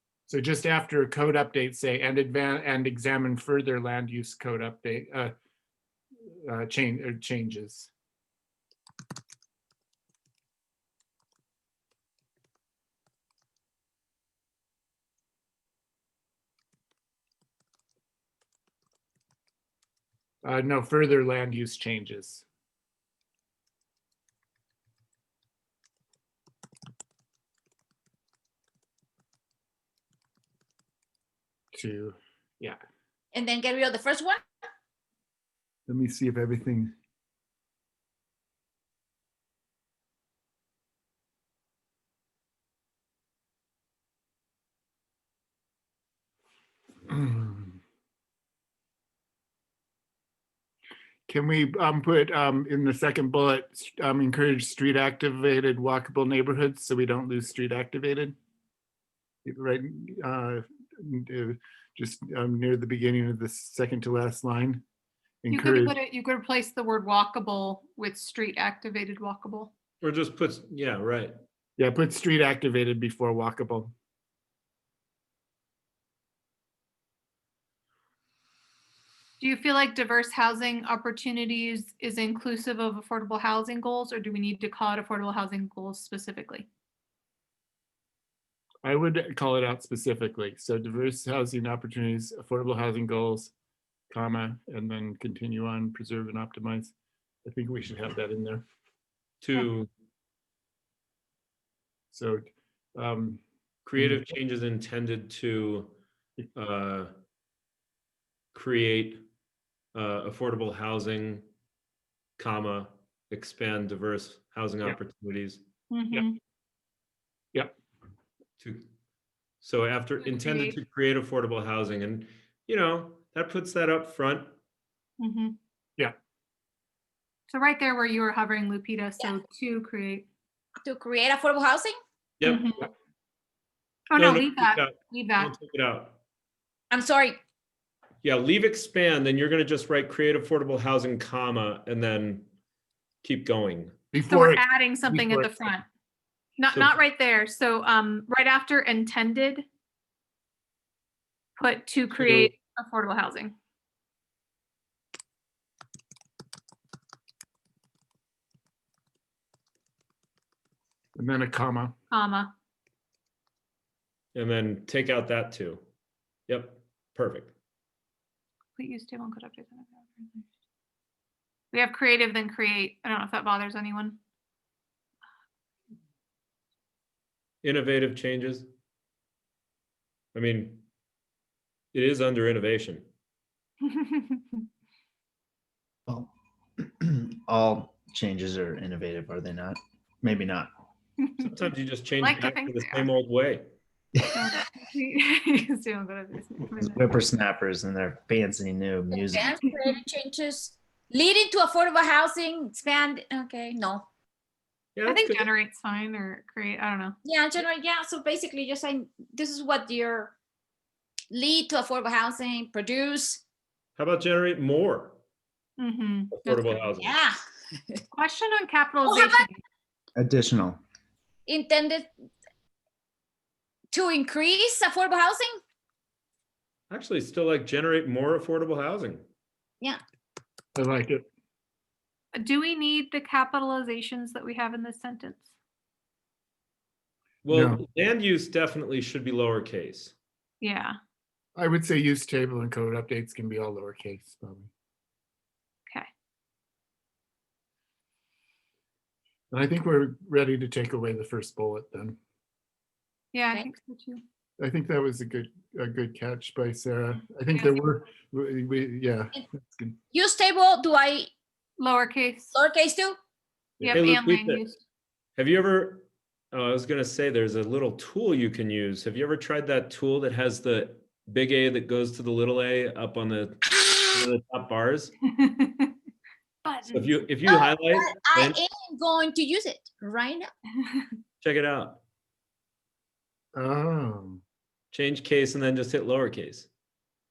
So just after code updates, say, and advan, and examine further land use code update, uh, uh, change, or changes. Uh, no, further land use changes. To, and then get rid of the first one? let me see if everything. Can we um, put um, in the second bullet, um, encourage street activated walkable neighborhoods so we don't lose street activated? Right, uh, n- uh, just um, near the beginning of the second to last line. You could Encourage, put it, you could replace the word walkable with street activated walkable. Or just puts, yeah, right. yeah, put street activated before walkable. Do you feel like diverse housing opportunities is inclusive of affordable housing goals, or do we need to call it affordable housing goals specifically? I would call it out specifically. So diverse housing opportunities, affordable housing goals, comma, and then continue on, preserve and optimize. I think we should have that in there. To So um, creative changes intended to uh, create uh, affordable housing, comma, expand diverse housing Yeah. opportunities Mhm. to, so after To intended to create affordable housing and, you know, that puts that up front. Mhm. Yeah. So right there where you were hovering, Lupita, so to create. To create affordable housing? Yep. Mhm. Oh, no, leave take it that, out. leave Don't that. take it out. I'm sorry, Yeah, leave expand, then you're gonna just write create affordable housing, comma, and then keep going. So before, we're it- adding something at before the front. Not, So- not right there. So, um, right after intended, put to create affordable housing. and then a comma. comma. And then take out that too. Yep, perfect. We use table and could update them. We have creative then create. I don't know if that bothers anyone. Innovative changes. I mean, it is under innovation. Well, all changes are innovative, are they not? Maybe not. Sometimes you just change Like to back think to the they same old way. Use table and could update them. Whippersnappers and their fancy new music. advance creative changes leading to affordable housing, expand, okay, no. Yeah, I that's think good. generate's fine or create, I don't know. Yeah, general, yeah, so basically just saying, this is what your lead to affordable housing, produce, How about generate more Mhm, that's affordable good. housing? yeah, Question on capitalization. Additional. intended to increase affordable housing? Actually, still like generate more affordable housing. I like it. Do we need the capitalizations that we have in this sentence? Well, land use definitely should be lowercase. Yeah, I would say use table and code updates can be all lowercase. probably. okay. And I think we're ready to take away the first bullet then. Yeah, I Okay. think so too. I think that was a good, a good catch by Sarah. I think Yeah. there were, we, we- yeah. that's good. Use table, do I Lowercase. lowercase too? Yep, Hey, and land Lupita. use. Have you ever, oh, I was gonna say, there's a little tool you can use. Have you ever tried that tool that has the big A that goes to the little a up on the, one of the top bars? So if Button. you, if you Oh, highlight, But I then- am going to use it right now. check it out, Oh, Um, change case and then just hit lowercase.